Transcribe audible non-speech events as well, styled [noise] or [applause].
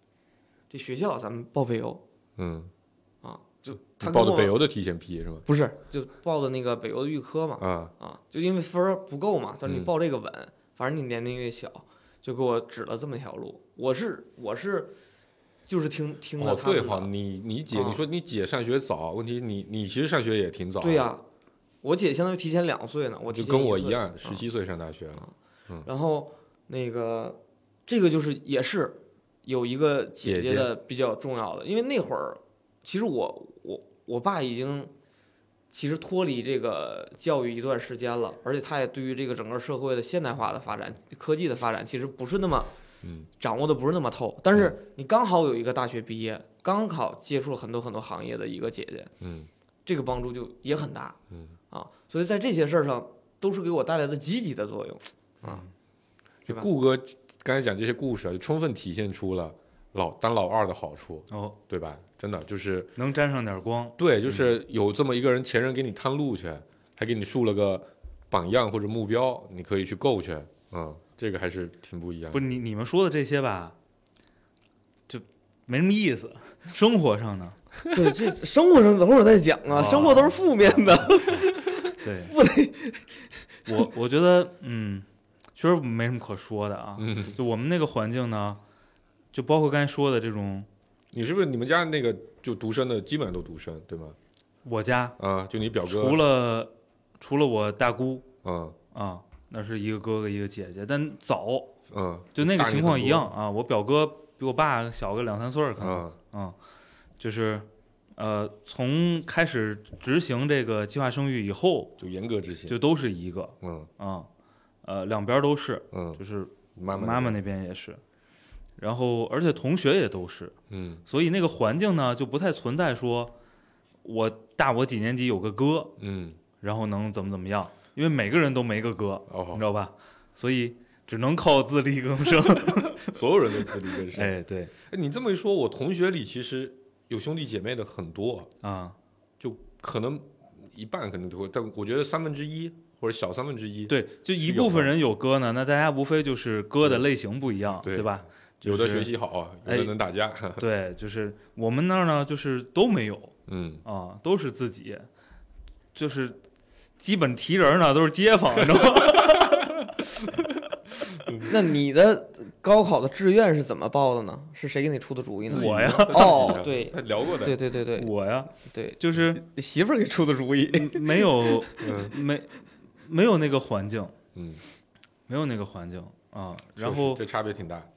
这学校咱们报北邮嗯，啊，就他跟你报我的北邮的提前批是吧？不是就报的那个北邮的预科嘛啊，啊，就因为分儿不够嘛，他说你嗯报这个稳，反正你年龄也小，就给我指了这么一条路。我是我是就是听听了哦他们对的，哈，你你姐，啊你说你姐上学早，问题你你其实上学也挺早，对呀、，我姐相当于提前两岁呢，我提就前跟我一一岁啊样，十七岁上大学了，然后那个这个就是也是有一个姐姐姐姐的比较重要的，因为那会儿其实我我我爸已经其实脱离这个教育一段时间了，而且他也对于这个整个社会的现代化的发展、科技的发展其实不是那么嗯掌握的不是那么透。但是你刚好有一个大学毕业，刚好接触了很多很多行业的一个姐姐，嗯这个帮助就也很大嗯。啊，所以在这些事儿上都是给我带来的积极的作用啊，对就吧？顾哥刚才讲这些故事啊，就充分体现出了老当老二的好处，哦，对吧？真的就是能沾上点光，对，嗯就是有这么一个人，前人给你探路去，还给你树了个榜样或者目标，你可以去够去，嗯，这个还是挺不一样不的。是你你们说的这些吧，就没什么意思。 [laughs] 生活上呢， [laughs] 对，这生活上等会儿再讲啊，哦生活都是负面哦的。对， [laughs] 我我觉得，嗯，确实没什么可说的啊。嗯，就我们那个环境呢，就包括刚才说的这种，你是不是你们家那个就独生的，基本上都独生，对吗？我家啊，就你表哥，除了除了我大姑嗯啊，那是一个哥哥一个姐姐，但早嗯，就那个大你情况很一多样，啊。我表哥比我爸小个两三岁儿，可能嗯嗯，就是呃，从开始执行这个计划生育以后，就严格执行，就都是一个嗯啊、呃，两边儿都是，嗯，就是妈妈妈妈，那边也是，然后而且同学也都是，嗯所以那个环境呢就不太存在说我大我几年级有个哥，嗯，然后能怎么怎么样，因为每个人都没个哥，你知哦，道吧？所以只能靠自力更 [laughs] 生。所有人都自力 [laughs] 更生。哎，对哎，你这么一说，我同学里其实有兄弟姐妹的很多，啊、可能一半可能都会，但我觉得三分之一或者小三分之一，，对，就一是有部分的人有哥呢，那大家无非就是哥的类型不一样，对对吧？有的就是学习好，啊有哎的能打架， [laughs] [laughs] 对，就是我们那儿呢，就是都没有嗯，啊，都是自己，就是基本提人呢都是街坊，你知 [laughs] 道吗？ [laughs] 那你的高考的志愿是怎么报的呢？是谁给你出的主意呢？我呀哦 [laughs] 对才聊过的，对对对对我呀，对，就是媳妇儿给出的主意。没 [laughs] 有嗯没没有那个环境，嗯，没有那个环境啊。确然实后这差别挺大。